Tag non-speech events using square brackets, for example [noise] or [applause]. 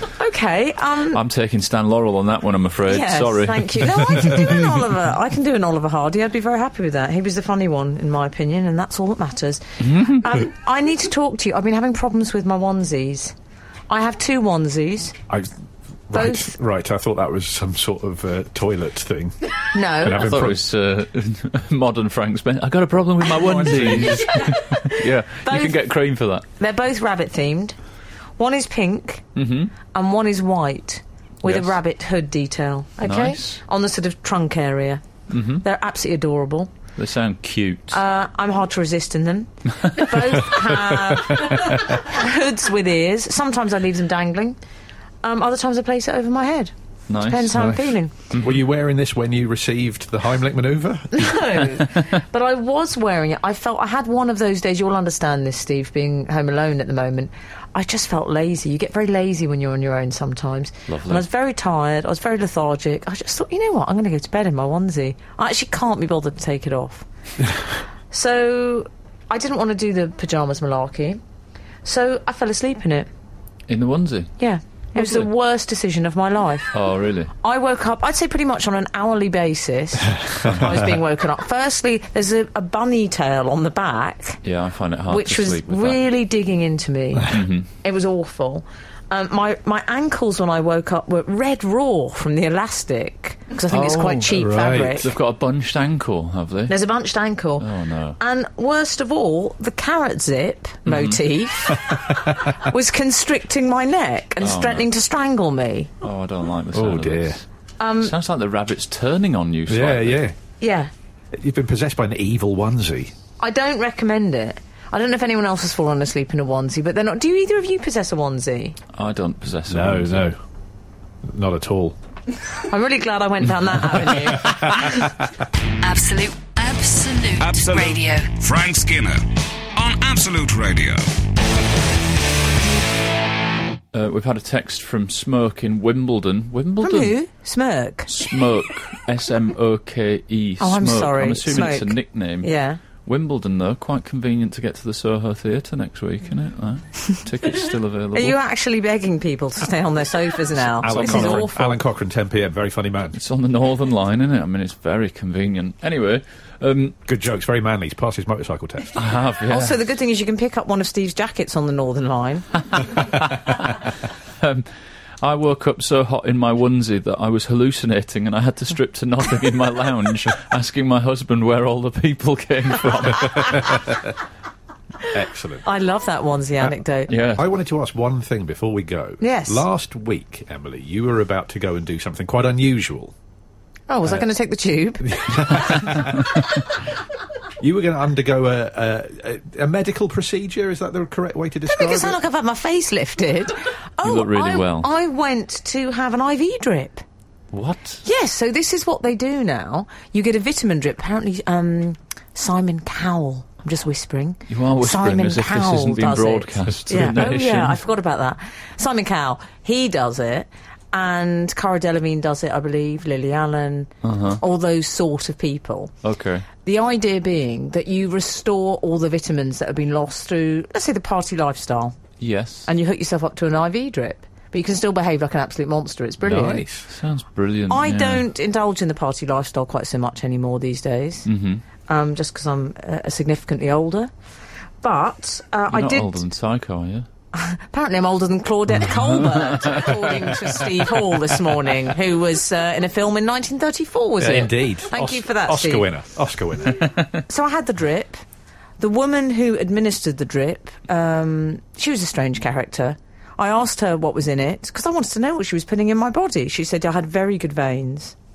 Okay. Um. I'm taking Stan Laurel on that one. I'm afraid. yes, Sorry. Thank you. No, I can do an [laughs] Oliver. I can do an Oliver Hardy. I'd be very happy with that. He was the funny one, in my opinion, and that's all that [laughs] matters. um, I need to talk to you. I've been having problems with my onesies. I have two onesies. I, right, Both- right. I thought that was some sort of uh, toilet thing. No, I've [laughs] I thought it was uh, modern Frank Spencer. I got a [laughs] problem with my onesies. [laughs] yeah, you can Both- get cream for that. They're both rabbit themed. One is pink and one is white with Mm-hmm. Yes. a rabbit hood detail. Okay. Nice. On the sort of trunk area. Mm-hmm. They're absolutely adorable. They sound cute. Uh, I'm hard to resist in them. both have hoods with ears. Sometimes I leave them dangling. Um, other times I place it over my head. nice. Depends how nice. I'm feeling. Were you wearing this when you received the Heimlich manoeuvre? No, but I was wearing it. I felt I had one of those days. You'll understand this, Steve, being home alone at the moment. I just felt lazy. You get very lazy when you're on your own sometimes. Lovely. And I was very tired. I was very lethargic. I just thought, you know what? I'm going to go to bed in my onesie. I actually can't be bothered to take it [laughs] off. so I didn't want to do the pajamas malarkey. So I fell asleep in it. In the onesie. Yeah. It was the Lovely. worst decision of my life. Oh, really? I woke up, I'd say pretty much on an hourly basis. I was being woken [laughs] up. Firstly, there's a, a bunny tail on the back, Yeah, I find it hard which to was sleep with that. Mm-hmm. really digging into [laughs] me. it was awful. Um, my, my ankles when I woke up were red raw from the elastic, because I think it's Oh, quite cheap right. fabric. They've got a bunched ankle, have they? There's a bunched ankle. Oh, no. Mm-hmm. And worst of all, the carrot zip motif [laughs] was constricting my neck and Oh, no. threatening to strangle me. Oh, I don't like this. Oh, dear. Um, Sounds like the rabbit's turning on you. yeah, slightly. yeah. Yeah. You've been possessed by an evil onesie. I don't recommend it. I don't know if anyone else has fallen asleep in a onesie, but they're not. Do either of you possess a onesie? I don't possess. a No, onesie. no, not at all. I'm really glad I went [laughs] down that avenue. Absolute, absolute, Absolute radio. Frank Skinner on Absolute Radio. Uh, we've had a text from Smoke in Wimbledon. Wimbledon. From who? Smirk. Smoke. S M O K E. Oh, I'm sorry, I'm assuming it's a Smoke. nickname. Yeah. Wimbledon, though, quite convenient to get to the Soho Theatre next week, isn't it? [laughs] That? Tickets still available. Are you actually begging people to stay on their sofas now? Alan this is Cochrane, awful. Alan Cochrane, 10 p.m. Very funny man. it's on the Northern Line, isn't it? I mean, it's very convenient. Anyway, um, Good jokes. Very manly. He's passed his [laughs] motorcycle test. I have, yeah. Also, the good thing is you can pick up one of Steve's jackets on the Northern Line. I woke up so hot in my onesie that I was hallucinating and I had to strip to nothing in [laughs] my lounge, asking my husband where all the people came [laughs] from. Excellent. I love that onesie anecdote. Uh, Yeah. I wanted to ask one thing before we go. Yes. Last week, Emily, you were about to go and do something quite unusual. Oh, was I going to take the [laughs] tube? You were going to undergo a, a, a, a medical procedure. Is that the correct way to describe Make it it? sound like I've had my face lifted. Oh, look really I, well. I went to have an IV drip. What? Yes, so this is what they do now. You get a vitamin drip. Apparently, um, Simon Cowell. I'm just whispering. You are whispering Simon as if this Cowell isn't being does it. broadcast to Yeah. the Oh nation. yeah, I forgot about that. Simon Cowell. He does it, and Cara Delevingne does it, I believe. Lily Allen, Uh-huh. all those sort of people. Okay. The idea being that you restore all the vitamins that have been lost through, let's say, the party lifestyle, Yes. and you hook yourself up to an IV drip, but you can still behave like an absolute monster. It's brilliant. Nice. Sounds brilliant. I yeah. don't indulge in the party lifestyle quite so much anymore these days, mm-hmm. um, just because I'm uh, significantly older. But uh, You're I not did. older than Psycho, are you? Apparently, I'm older than Claudette [laughs] Colbert, according to Steve Hall this morning, who was uh, in a film in 1934, was it? Indeed. Thank Os- you for that, Oscar Steve. winner. [laughs] Oscar winner. So I had the drip. The woman who administered the drip, um, she was a strange character. I asked her what was in it because I wanted to know what she was putting in my body. She said I had very good veins,